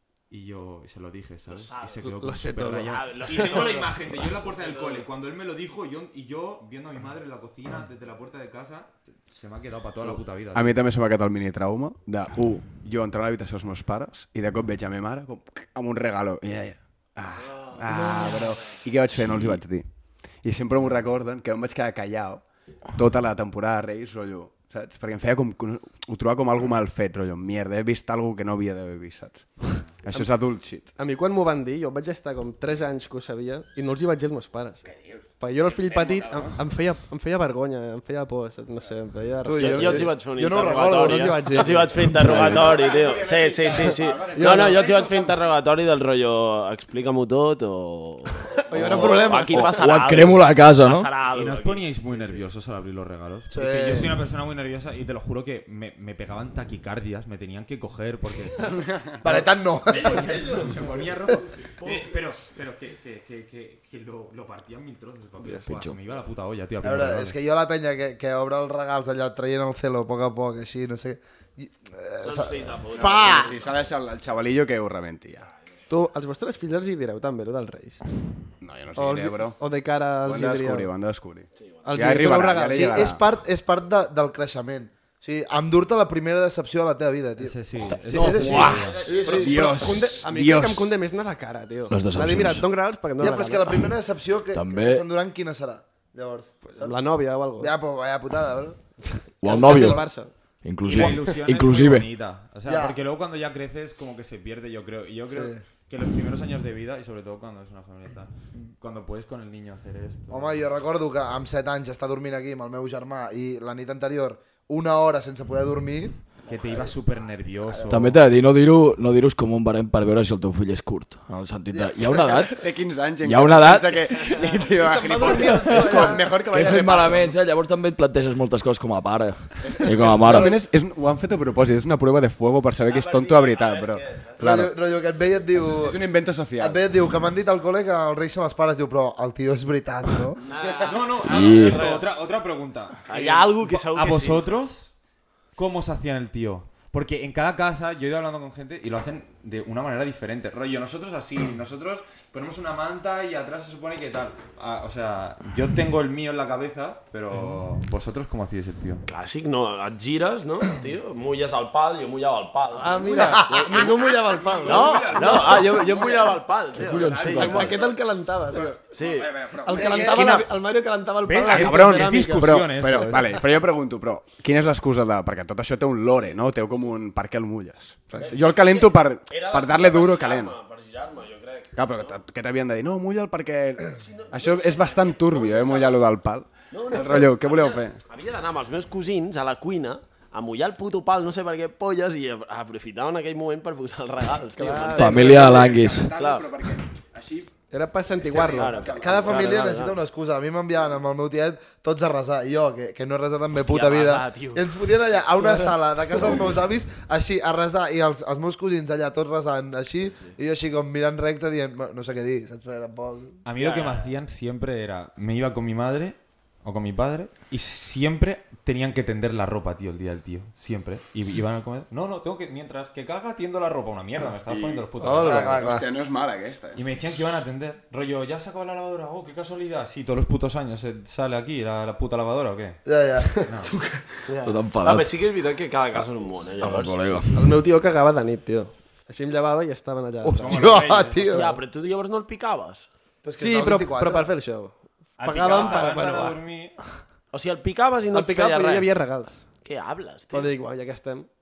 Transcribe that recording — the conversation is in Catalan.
Y yo y se lo dije, ¿sabes? y se quedó como súper rayada. Sabe, lo Y sé tengo todo. la imagen de yo en la puerta del cole. Cuando él me lo dijo, yo, y yo viendo a mi madre en la cocina desde la puerta de casa, se me ha quedado para toda la puta vida. A mi també se m'ha quedat el mini trauma de, u, jo entrant a l'habitació dels meus pares i de cop veig a ma mare com, amb un regalo. I ella, ah, ah, però... I què vaig fer? No els hi vaig dir. I sempre m'ho recorden que em vaig quedar callau tota la temporada de Reis, rotllo, saps? Perquè em feia com... Ho trobava com algo mal fet, rotllo, mierda, he vist algo que no havia d'haver vist, saps? Això és adult shit. A mi quan m'ho van dir, jo vaig estar com 3 anys que ho sabia i no els hi vaig dir als meus pares. Què dius? Perquè jo era el fill petit, em, em, feia, em feia vergonya, em feia por, saps? no sé, em feia... Tu, respecte. Jo, jo els hi vaig fer un Jo no ho interrogatori, recordo, no els hi vaig eh? dir. Jo els hi vaig fer interrogatori, tio. Sí, sí, sí, sí. No, no, jo els hi vaig fer interrogatori del rotllo explica-m'ho tot o... Però hi haurà problemes. Aquí O passarà et cremo la casa, no? Passarà ¿Y no os alguna cosa. poníais muy nerviosos al abrir los regalos? Porque yo soy una persona muy nerviosa y te lo juro que me, me pegaban taquicardias, me tenían que coger porque Vale, tant no. me ponía, me ponía rojo. Eh, pero pero que, que, que, que, que lo, lo partían mil trozos de papel. Buah, se me iba la puta olla, tío. a A abrir veure, los regalos. és que jo la penya que, que obre els regals allà traient el celo a poc a poc, així, no sé... I, eh, sa- Pa! Sí, s'ha deixat el xavalillo que ho rebenti, ja. Tu, als vostres fills els hi direu també, lo dels reis. No, jo no O, sé Oh, els, què, bro. o de cara Ho els han hi de descobrir, diríeu. ho han de descobrir. Els Ja hi direu arribarà, un ja regal. Sí, li- és part, és part de, del creixement. O sigui, endur-te la primera decepció de la teva vida, tio. Ese sí. Sí, és així. Sí, sí. Dios, Conde, a mi Dios. crec que em conde més anar a la cara, tio. Les M'ha dit, decepcions. mira, et dono regals perquè em Ja, dono però és que regals. la primera decepció que, També- que s'enduran quina serà, llavors. Amb La nòvia o alguna Ja, però vaya putada, bro. O el cosa. nòvio. El Barça. Y la Inclusive. ilusión Inclusive. es muy bonita. O sea, Ya. porque luego cuando ya creces, como que se pierde, yo creo. Y yo creo Sí. que los primeros años de vida, y sobre todo cuando es una familia y tal, cuando puedes con el niño hacer esto. Home, jo recordo que amb 7 anys estar dormint aquí amb el meu germà i la nit anterior una hora sense poder dormir, que te ibas súper nervioso. També t'he de dir, no dir-ho no dir com un barem per veure si el teu fill és curt. En el sentit de... Hi ha una edat Té 15 anys i Hi ha encara una edat- pensa que... I tio, va gilipolles. És com, mejor que que he vaya fet repaso. malament, eh? llavors també et planteges moltes coses com a pare i com a mare. Realment és, és, un- ho han fet a propòsit, és una prova de fuego per saber que és tonto de veritat, però... Claro. rotllo, rotllo, que et ve i et diu... És un invento Et social. ve i et diu que m'han dit al col·le que els reis són els pares, diu, però el tio és veritat, no? No, no, ah, esto, otra, otra pregunta. Hay algo que seguro ¿A que sí. vosotros cómo os hacían el tío? Porque en cada casa yo he ido hablando con gente y lo hacen de una manera diferente. Rollo, nosotros así, nosotros ponemos una manta y atrás se supone que tal. Ah, o sea, yo tengo el mío en la cabeza, pero vosotros cómo hacíais el tío. Clàssic, no? Et gires, no, tio? Mulles el pal, jo mullava el pal. Ah, mira, ningú mullava el pal. No, no, ah, jo, jo mullava el pal, tio. Aquest el calentava, tio. Sí. El, calentava la, el Mario calentava el pal. Venga, amb aquestes cabrón, ceràmiques. discus- Però, Funciona, però, esto. vale, però jo pregunto, però quina és l'excusa de... Perquè tot això té un lore, no? Té com un... Per què el mulles? Saps? Jo el calento per, per dar-li duro calent. Per girar-me, jo crec. Clar, però que t- que t'havien de dir, no, mulla'l perquè... Això és bastant turbio, eh, mullar-lo del pal. El rotllo, què voleu fer? Havia d'anar amb els meus cosins a la cuina a mullar el puto pal, no sé per què, polles, i aprofitaven aquell moment per posar els regals. Tio, Família de l'Anguis. Clar. Era per santiguar-lo. Ca- Cada família necessita una excusa. A mi m'enviaven amb el meu tiet tots a resar. I jo, que, que no he resat en la puta va, vida. va, tio. I ens podien allà a una sala de casa dels meus avis, així, a resar. I els, els meus cosins allà tots resant així. I jo així com mirant recte dient, "Bueno, no sé què dir, saps? Perquè tampoc... A mí lo que me hacían siempre era, me iba con mi madre o con mi padre y siempre tenían que tender la ropa, tío, el día del tío. Siempre. Y iban al comedor. No, no, tengo que, mientras que caga, tiendo la ropa. Una mierda, me estabas poniendo los putos. nervios. Clar, clar, clar. Hòstia, no és mala aquesta, eh? Y me decían que iban a atender. Rollo, ya se acaba la lavadora. Oh, qué casualidad. Sí, todos los putos años se sale aquí la, la puta lavadora o qué. Ja, ja. Tot Va, però enfadat. Doncs, sí que és veritat que cada casa és un món, eh, llavors. Col·lega. El meu tio cagava de nit, tio. Així em llevava i estaven allà. Hòstia, tio. Ja, però tu llavors no el picaves. Però és que Sí, estava però, 24. però per fer el show. Ah, El Pagaven picabas per... abans Bueno, de va. dormir... O sigui, el picaves i no El et picava, feia però res. hi havia regals. Què hables, tio? Però dic, bueno, ja que estem...